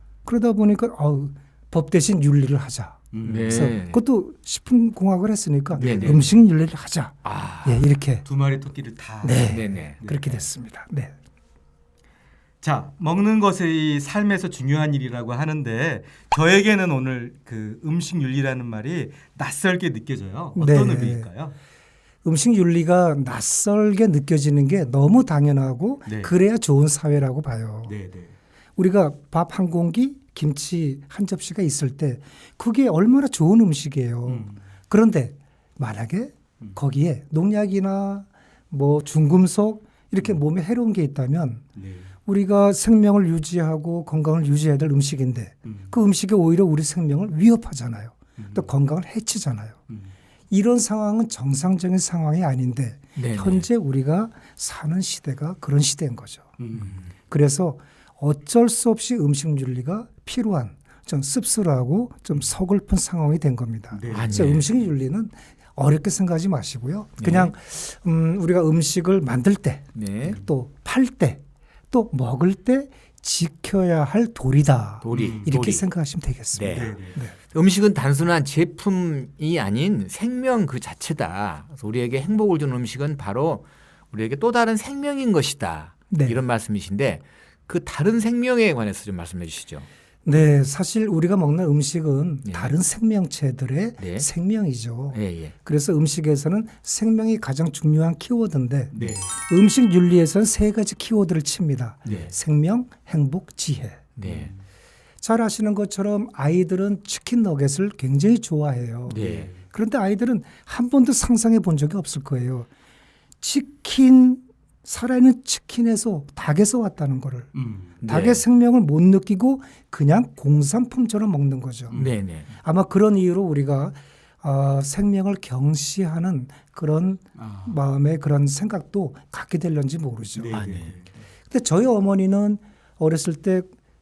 그러다 보니까 아우 법 대신 윤리를 하자. 음. 네. 그래서 그것도 식품 공학을 했으니까 네 네. 음식 윤리를 하자. 아. 예, 이렇게 두 마리 토끼를 다. 네. 네네. 그렇게 됐습니다. 네. 자, 먹는 것이 삶에서 중요한 일이라고 하는데 저에게는 오늘 그 음식 윤리라는 말이 낯설게 느껴져요. 어떤 네. 의미일까요? 음식 윤리가 낯설게 느껴지는 게 너무 당연하고 네. 그래야 좋은 사회라고 봐요. 네, 네. 우리가 밥 한 공기, 김치 한 접시가 있을 때 그게 얼마나 좋은 음식이에요. 음. 그런데 만약에 음. 거기에 농약이나 뭐 중금속 이렇게 몸에 해로운 게 있다면 네. 우리가 생명을 유지하고 건강을 유지해야 될 음식인데 음. 그 음식이 오히려 우리 생명을 위협하잖아요. 음. 또 건강을 해치잖아요. 음. 이런 상황은 정상적인 상황이 아닌데 네네. 현재 우리가 사는 시대가 그런 시대인 거죠. 음. 그래서 어쩔 수 없이 음식 윤리가 필요한 좀 씁쓸하고 좀 서글픈 상황이 된 겁니다. 네. 아, 네. 음식 윤리는 어렵게 생각하지 마시고요. 그냥 음, 우리가 음식을 만들 때 네. 또팔 때 또 먹을 때 지켜야 할 도리다. 도리. 음. 이렇게 도리. 생각하시면 되겠습니다. 네, 네. 네. 음식은 단순한 제품이 아닌 생명 그 자체다. 그래서 우리에게 행복을 주는 음식은 바로 우리에게 또 다른 생명인 것이다. 네. 이런 말씀이신데 그 다른 생명에 관해서 좀 말씀해 주시죠. 네, 사실 우리가 먹는 음식은 네. 다른 생명체들의 네. 생명이죠. 예, 예. 그래서 음식에서는 생명이 가장 중요한 키워드인데 네. 음식 윤리에서는 세 가지 키워드를 칩니다. 네. 생명, 행복, 지혜. 네. 잘 아시는 것처럼 아이들은 치킨 너겟을 굉장히 좋아해요. 네. 그런데 아이들은 한 번도 상상해 본 적이 없을 거예요. 치킨 살아있는 치킨에서 닭에서 왔다는 거를 음. 닭의 네. 생명을 못 느끼고 그냥 공산품처럼 먹는 거죠. 네, 네. 아마 그런 이유로 우리가 어, 생명을 경시하는 그런 아. 마음의 그런 생각도 갖게 될런지 모르죠. 네, 아, 네. 네. 근데 저희 어머니는 어렸을 때